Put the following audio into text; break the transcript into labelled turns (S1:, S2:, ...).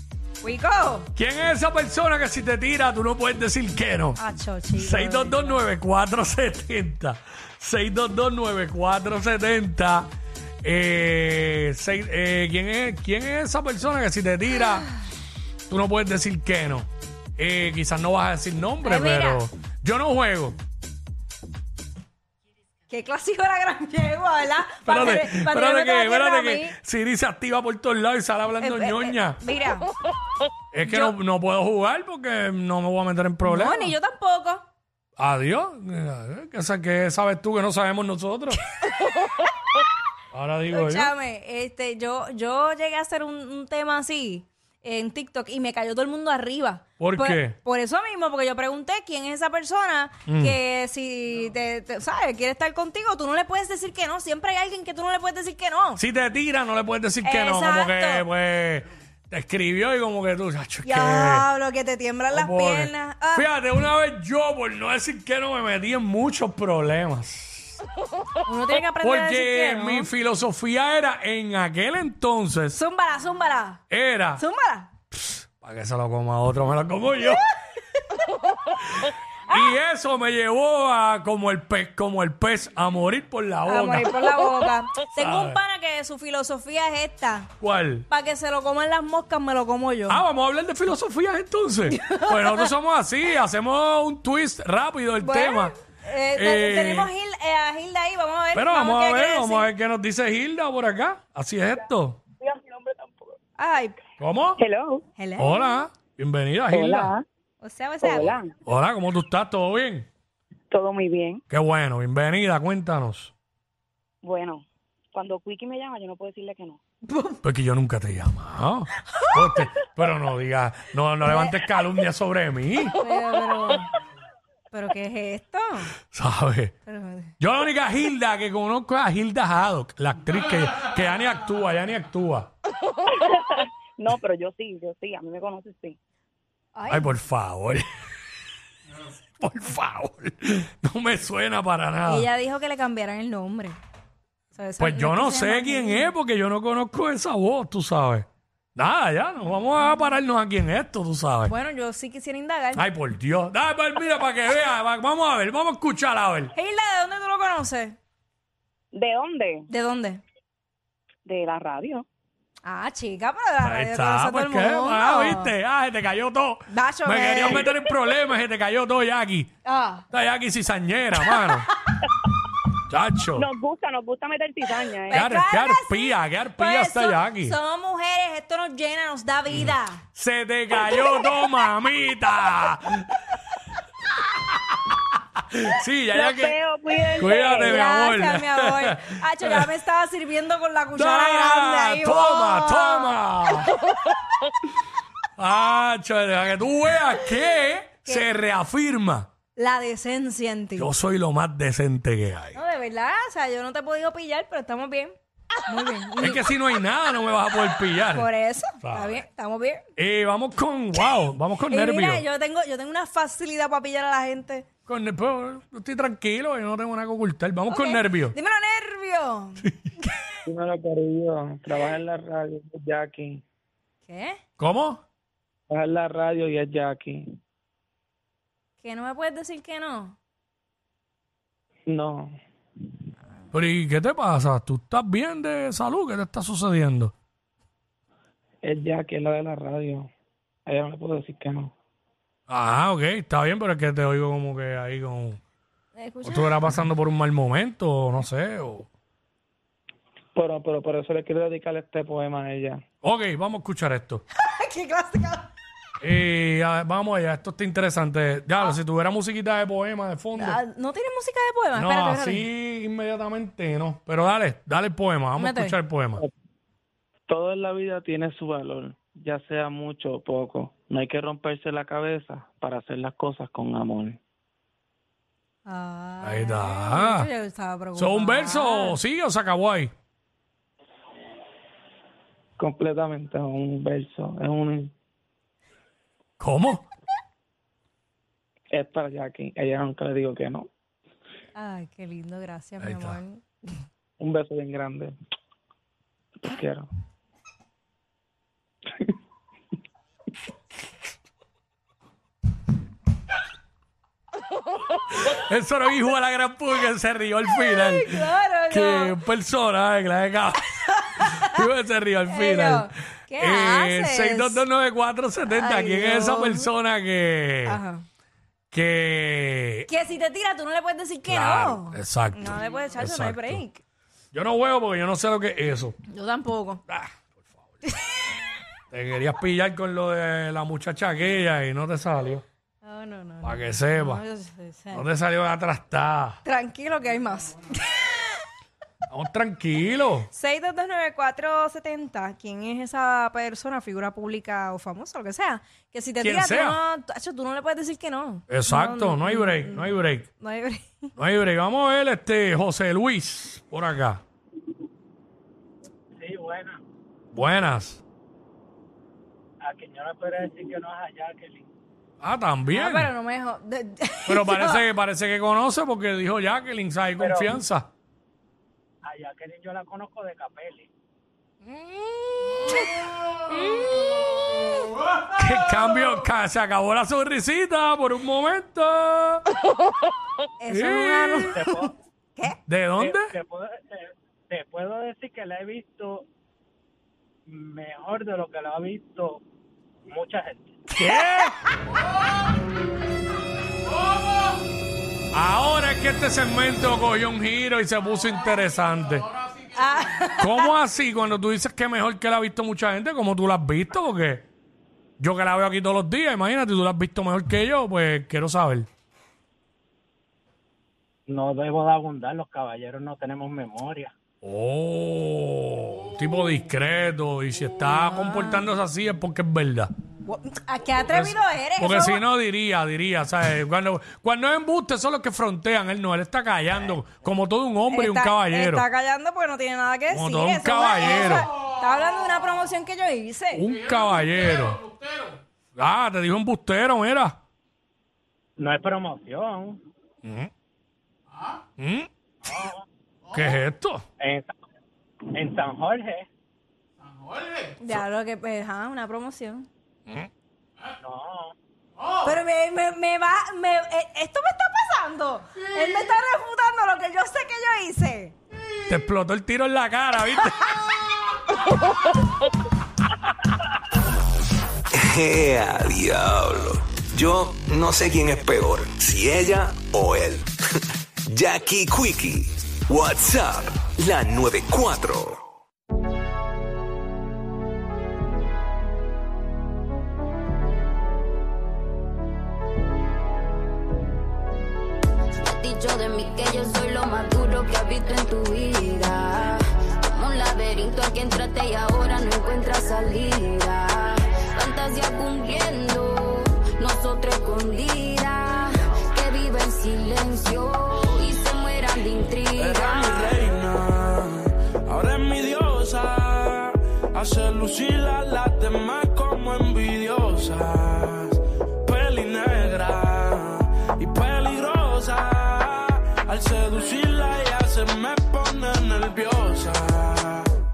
S1: Quico.
S2: ¿Quién es esa persona que si te tira tú no puedes decir que no?
S1: Acho, chico.
S2: 6229470. 6229470. Eh, seis- eh, ¿quién, es, ¿Quién es esa persona que si te tira tú no puedes decir que no? Eh, quizás no vas a decir nombre,
S1: Ay, mira.
S2: pero yo no juego.
S1: Qué clásico la gran yegua, ¿verdad? Pa'
S2: Espérate,
S1: tener- pa' tenerme
S2: espérate que,
S1: toda la
S2: espérate
S1: tierra a
S2: que Siri se activa por todos lados y sale hablando
S1: mí. Eh, eh,
S2: ñoña.
S1: eh, mira,
S2: es que
S1: yo-
S2: no, no puedo jugar porque no me voy a meter en problemas.
S1: no, ni yo tampoco.
S2: Adiós. Mira, ¿Qué sa- qué sabes tú que no sabemos nosotros? Ahora digo
S1: Pues
S2: yo.
S1: Escúchame, este, yo, yo llegué a hacer un, un tema así en TikTok y me cayó todo el mundo arriba.
S2: ¿Por qué? Mm.
S1: Por eso mismo, porque yo pregunté quién es esa persona que si te, te- ¿sabes? Quiere estar contigo, tú no le puedes decir que no. Siempre hay alguien que tú no le puedes decir que no.
S2: Si te tira, no le puedes decir que no. Como
S1: Exacto.
S2: que, pues, te escribió y como que tú, chacho, es que-
S1: Diablo, que te tiemblan las
S2: como que-
S1: piernas. Ah,
S2: Fíjate, una vez yo, por no decir que no, me metí en muchos problemas.
S1: uno tiene que aprender a decir
S2: Porque
S1: que no.
S2: mi filosofía era, en aquel entonces,
S1: Zúmbala, zúmbala,
S2: era,
S1: zúmbala.
S2: para que se lo coma otro, me lo como yo. y eso me llevó a, como el pez, como el pez, a morir por la boca.
S1: A morir por la boca. Tengo un pana que su filosofía es esta.
S2: ¿Cuál?
S1: Para que se lo coman las moscas, me lo como yo.
S2: Ah, vamos a hablar de filosofías entonces. pues nosotros somos así, hacemos un twist rápido del
S1: Bueno,
S2: tema.
S1: eh,
S2: Eh,
S1: tenemos Gil- eh, a Hilda ahí, vamos a ver.
S2: Pero vamos
S1: qué
S2: a ver,
S1: quiere
S2: vamos a
S1: decir.
S2: ver qué nos dice Hilda por acá. Así es esto.
S3: digas mi nombre tampoco.
S1: Ay,
S2: ¿Cómo?
S3: Hello.
S1: hello.
S2: Hola, bienvenida Hilda.
S3: Hola.
S1: O sea, o sea,
S3: Hola.
S2: Hola, ¿cómo tú estás? ¿Todo bien?
S3: Todo muy bien.
S2: Qué bueno, bienvenida, cuéntanos.
S3: Bueno, cuando Quickie me llama, yo no puedo decirle que no.
S2: Porque yo nunca te he llamado. Porque- pero no digas, no, no levantes calumnia sobre mí,
S1: Pero, pero, pero ¿qué es esto?
S2: ¿sabes?
S1: Pero-
S2: Yo la única Hilda que conozco es a Hilda Haddock, la actriz que, que ya ni actúa, ya ni actúa.
S3: No, pero yo sí, yo sí, a mí me conoces, sí.
S2: Ay, por favor. Por favor. No me suena para nada.
S1: Ella dijo que le cambiaran el nombre. O sea, esa-
S2: Ah. Pues yo
S1: es que
S2: no
S1: se
S2: sé
S1: llama
S2: quién
S1: Hilda.
S2: es porque yo no conozco esa voz, tú sabes. Nada, ya, nos vamos a pararnos aquí en esto, tú sabes.
S1: Bueno, yo sí quisiera indagar.
S2: Ay, por Dios. Dale, pues, mira, para que vea. va- Vamos a ver, vamos a escuchar, a ver.
S1: Hilda, ¿de dónde tú lo conoces?
S3: ¿De dónde?
S1: ¿De dónde?
S3: De la radio.
S1: Ah, chica, pero la
S2: Ahí
S1: radio
S2: está,
S1: conoce a todo
S2: ¿por
S1: el
S2: qué?
S1: mundo. eh.
S2: Ah, viste. Ah, se te cayó todo.
S1: Dacho,
S2: Me
S1: que-
S2: querían meter en problemas, se te cayó todo, Jackie.
S1: Ah,
S2: Está Jackie cizañera, mano. Chacho.
S3: Nos gusta, nos gusta meter tizaña,
S2: Qué
S3: ¿eh?
S1: Claro
S2: ar-
S1: que
S2: qué
S1: sí.
S2: arpía, qué arpía
S1: pues
S2: está
S1: so-
S2: Jackie.
S1: Somos mujeres, esto nos llena, nos da vida.
S2: Se te cayó todo, mamita. sí, ya, ya
S3: Los
S2: que.
S3: veo, cuídense.
S2: Cuídate, mi amor.
S1: Gracias, mi amor. Acho, ya me estaba sirviendo con la cuchara grande
S2: Ah,
S1: ahí.
S2: toma,
S1: ¡Oh!
S2: toma. ah, chale, para que tú veas que se reafirma.
S1: La decencia en ti.
S2: Yo soy lo más decente que hay.
S1: No, de verdad, o sea, yo no te he podido pillar, pero estamos bien. Muy bien.
S2: Es que si no hay nada, no me vas a poder
S1: Por e-
S2: pillar.
S1: eso, está
S2: Sabe.
S1: bien, estamos bien.
S2: Eh, vamos con, wow, vamos con
S1: Y mira,
S2: nervios.
S1: yo tengo, yo tengo una facilidad para pillar a la gente.
S2: Con ne- pero yo estoy tranquilo, yo no tengo nada que ocultar. Vamos
S1: Ok.
S2: con nervios.
S1: Dímelo, nervio.
S4: Dímelo, querido. Trabaja en la radio y es Jackie.
S1: ¿Qué?
S2: ¿Cómo?
S4: Trabaja en la radio y es Jackie.
S1: ¿Que no me puedes decir que no?
S4: No.
S2: Pero ¿y qué te pasa? ¿Tú estás bien de salud? ¿Qué te está sucediendo?
S4: Es Jackie, es la de la radio. A ella no le puedo decir que no.
S2: Ah, ok, está bien, pero es que te oigo como que ahí con... O
S1: Escucha.
S2: tú eras pasando por un mal momento, o no sé. O...
S4: Pero, pero por eso le quiero dedicar este poema a ella.
S2: Ok, vamos a escuchar esto.
S1: ¡Qué clásica!
S2: Y a- vamos allá, esto está interesante. Ya, si tuviera musiquita de poema de fondo.
S1: Ah, ¿No tiene música de poema?
S2: no,
S1: Ah, espérate, espérate.
S2: así inmediatamente no. Pero dale, dale el poema, vamos
S1: Mete.
S2: a escuchar el poema.
S4: Todo en la vida tiene su valor, ya sea mucho o poco. No hay que romperse la cabeza para hacer las cosas con amor.
S1: Ah,
S2: Ahí está.
S1: yo estaba preocupada.
S2: ¿Son un
S1: Ah.
S2: verso? ¿Sí o se acabó ahí?
S4: Completamente es un verso. Es un
S2: ¿Cómo?
S4: es para Jackie. A Ella nunca le digo que no.
S1: Ay, qué lindo, gracias,
S2: Ahí
S1: mi
S2: está.
S1: amor.
S4: Un beso bien grande. Te quiero.
S2: Eso no hijo de la gran puta que se rió al final.
S1: Claro,
S2: Qué
S1: no.
S2: persona, eh, que la de cab- Hijo de se rió al final.
S1: ¿qué
S2: eh,
S1: haces?
S2: 6229470.
S1: Ay,
S2: ¿Quién es
S1: Dios.
S2: esa persona que.
S1: Ajá.
S2: que.
S1: Que si te tira, tú no le puedes decir que
S2: Claro,
S1: no.
S2: Exacto.
S1: No le puedes echar, no hay
S2: exacto.
S1: break.
S2: Yo no huevo porque yo no sé lo que es eso.
S1: Yo tampoco.
S2: Ah, por favor. te querías pillar con lo de la muchacha aquella y no te salió.
S1: No, no, no.
S2: Para que sepa.
S1: No, yo sé, sé.
S2: No te salió la trastada.
S1: Tranquilo que hay más.
S2: Vamos tranquilos.
S1: 6229470. ¿Quién es esa persona, figura pública o famosa, lo que sea? Que si te
S2: Quien
S1: tira, tú
S2: sea.
S1: no, tacho, tú no le puedes decir que no.
S2: Exacto, no, hay break, no hay break.
S1: No hay break.
S2: No hay break. Vamos a ver este José Luis por acá.
S5: Sí, buena.
S2: Buenas.
S5: A quien yo le podría decir que no es a Jacqueline.
S2: Ah, también.
S1: Ah, pero
S2: pero
S1: no me dejó. de- de-
S2: parece, que, parece que conoce porque dijo Jacqueline, o sea, hay confianza.
S5: A Jacqueline yo la conozco de Capelli.
S2: Que cambio, ca- se acabó la sonrisita por un momento.
S1: Eso no es
S5: Te puedo,
S2: ¿De dónde?
S5: Te, te puedo, te- te puedo decir que la he visto mejor de lo que la ha visto mucha gente.
S2: ¿Qué? Ahora es que este segmento cogió un giro y se puso interesante.
S1: Ah,
S2: ¿Cómo así? Cuando tú dices que mejor que la ha visto mucha gente, como tú la has visto, porque yo que la veo aquí todos los días, imagínate, tú la has visto mejor que yo, pues quiero saber.
S5: No debo de abundar, los caballeros no tenemos memoria.
S2: Oh, un tipo discreto, y si está
S1: Ah.
S2: comportándose así es porque es verdad.
S1: un- ¿A qué atrevido eres?
S2: Porque
S1: Eso-
S2: si no, diría, diría, ¿sabes? Cuando, cuando es embuste, son los que frontean, él no, él está callando, como todo un hombre y un
S1: Eh. Está-
S2: caballero.
S1: Está callando porque no tiene nada que decir.
S2: Como todo un
S1: Eso es una-
S2: caballero. Uh,
S1: eso- Está hablando de una promoción que yo hice.
S2: Un caballero. Ah, te dijo embustero, mira.
S5: No es promoción.
S2: ¿Mm? ¿Qué es esto?
S5: En, Sa- en San Jorge,
S1: Ya lo que, pues, ajá, una promoción.
S2: ¿Mm?
S5: no.
S1: Pero me, me, me va, me, eh, esto me está pasando. Él me está refutando lo que yo sé que yo hice.
S2: Te explotó el tiro en la cara, ¿viste?
S6: ¡Ea, diablo! Yo no sé quién es peor, si ella o él. Jackie Quickie, WhatsApp, la 94.
S7: dicho de mí que yo soy lo más duro que has visto en tu vida. Como un laberinto a que entraste y ahora no encuentras salida. Fantasía cumpliendo, nosotros escondida. Que vive en silencio y se mueran de
S8: Era
S7: intriga.
S8: mi reina, ahora es mi diosa. Hace lucir a las demás como envidiosas. Peli negra y peligrosa. Al seducirla ella se me pone nerviosa.